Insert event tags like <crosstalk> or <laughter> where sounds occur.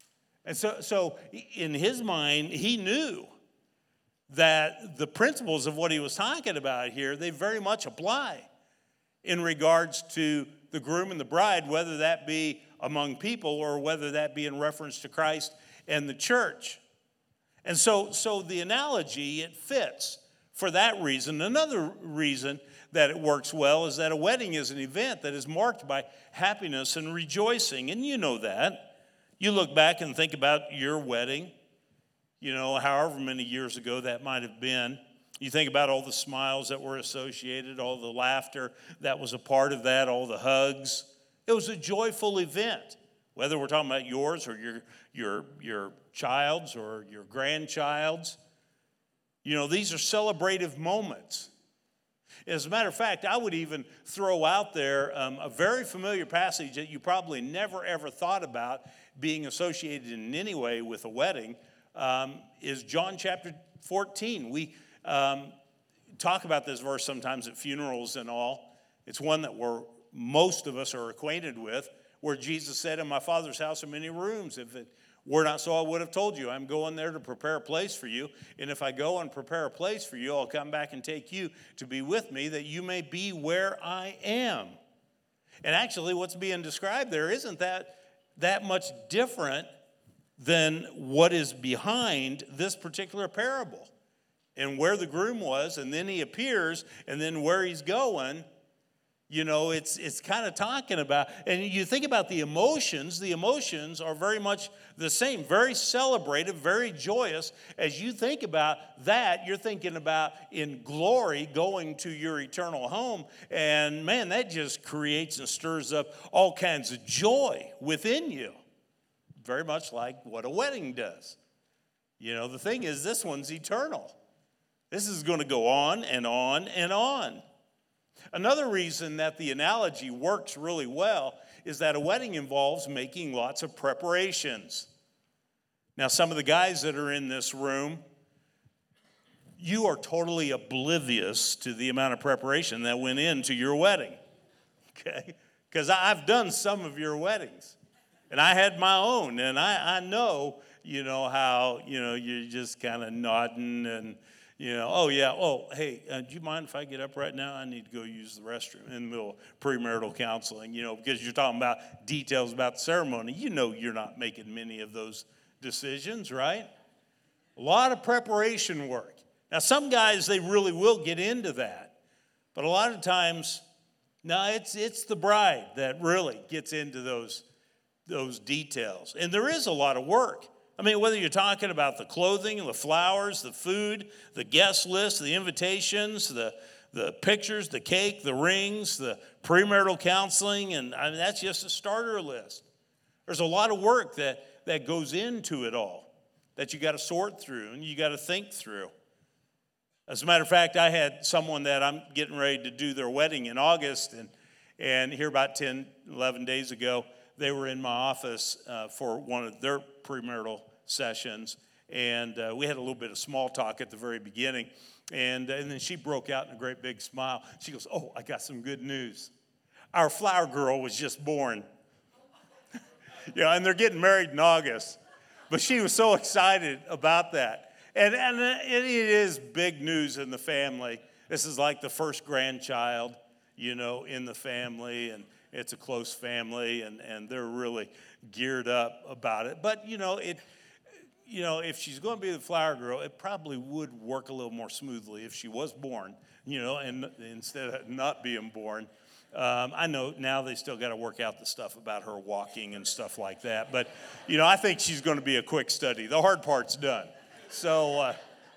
And so, so in his mind, he knew that the principles of what he was talking about here, they very much apply in regards to the groom and the bride, whether that be among people or whether that be in reference to Christ and the church. And so, so the analogy, it fits for that reason. Another reason that it works well is that a wedding is an event that is marked by happiness and rejoicing. And you know that. You look back and think about your wedding, you know, however many years ago that might have been. You think about all the smiles that were associated, all the laughter that was a part of that, all the hugs. It was a joyful event, whether we're talking about yours or your, your, your child's or your grandchild's. You know, these are celebrative moments. As a matter of fact, I would even throw out there um, a very familiar passage that you probably never ever thought about being associated in any way with a wedding um, is John chapter 14. We um, talk about this verse sometimes at funerals and all. It's one that we're, most of us are acquainted with, where Jesus said, In my Father's house are many rooms. If it were not so, I would have told you, I'm going there to prepare a place for you. And if I go and prepare a place for you, I'll come back and take you to be with me, that you may be where I am. And actually, what's being described there isn't that that much different than what is behind this particular parable and where the groom was, and then he appears, and then where he's going. You know, it's, it's kind of talking about, and you think about the emotions, the emotions are very much the same, very celebrative, very joyous. As you think about that, you're thinking about in glory going to your eternal home. And man, that just creates and stirs up all kinds of joy within you, very much like what a wedding does. You know, the thing is, this one's eternal. This is going to go on and on and on. Another reason that the analogy works really well is that a wedding involves making lots of preparations. Now, some of the guys that are in this room, you are totally oblivious to the amount of preparation that went into your wedding, <laughs> okay? Because I've done some of your weddings, and I had my own, and I, I know, you know, how, you know, you're just kind of nodding and, you know, oh yeah, oh hey, uh, do you mind if I get up right now? I need to go use the restroom in the middle of premarital counseling, you know, because you're talking about details about the ceremony. You know, you're not making many of those decisions, right? A lot of preparation work. Now, some guys they really will get into that, but a lot of times, no, it's it's the bride that really gets into those those details, and there is a lot of work. I mean, whether you're talking about the clothing, the flowers, the food, the guest list, the invitations, the, the pictures, the cake, the rings, the premarital counseling, and I mean, that's just a starter list. There's a lot of work that, that goes into it all that you got to sort through and you got to think through. As a matter of fact, I had someone that I'm getting ready to do their wedding in August, and, and here about 10, 11 days ago, they were in my office uh, for one of their premarital sessions, and uh, we had a little bit of small talk at the very beginning. And, and then she broke out in a great big smile. She goes, Oh, I got some good news. Our flower girl was just born. <laughs> yeah, and they're getting married in August. But she was so excited about that. And, and it is big news in the family. This is like the first grandchild, you know, in the family. And it's a close family, and, and they're really geared up about it. But, you know, it, you know, if she's going to be the flower girl, it probably would work a little more smoothly if she was born, you know, and instead of not being born. Um, I know now they still got to work out the stuff about her walking and stuff like that. But, you know, I think she's going to be a quick study. The hard part's done. So, uh,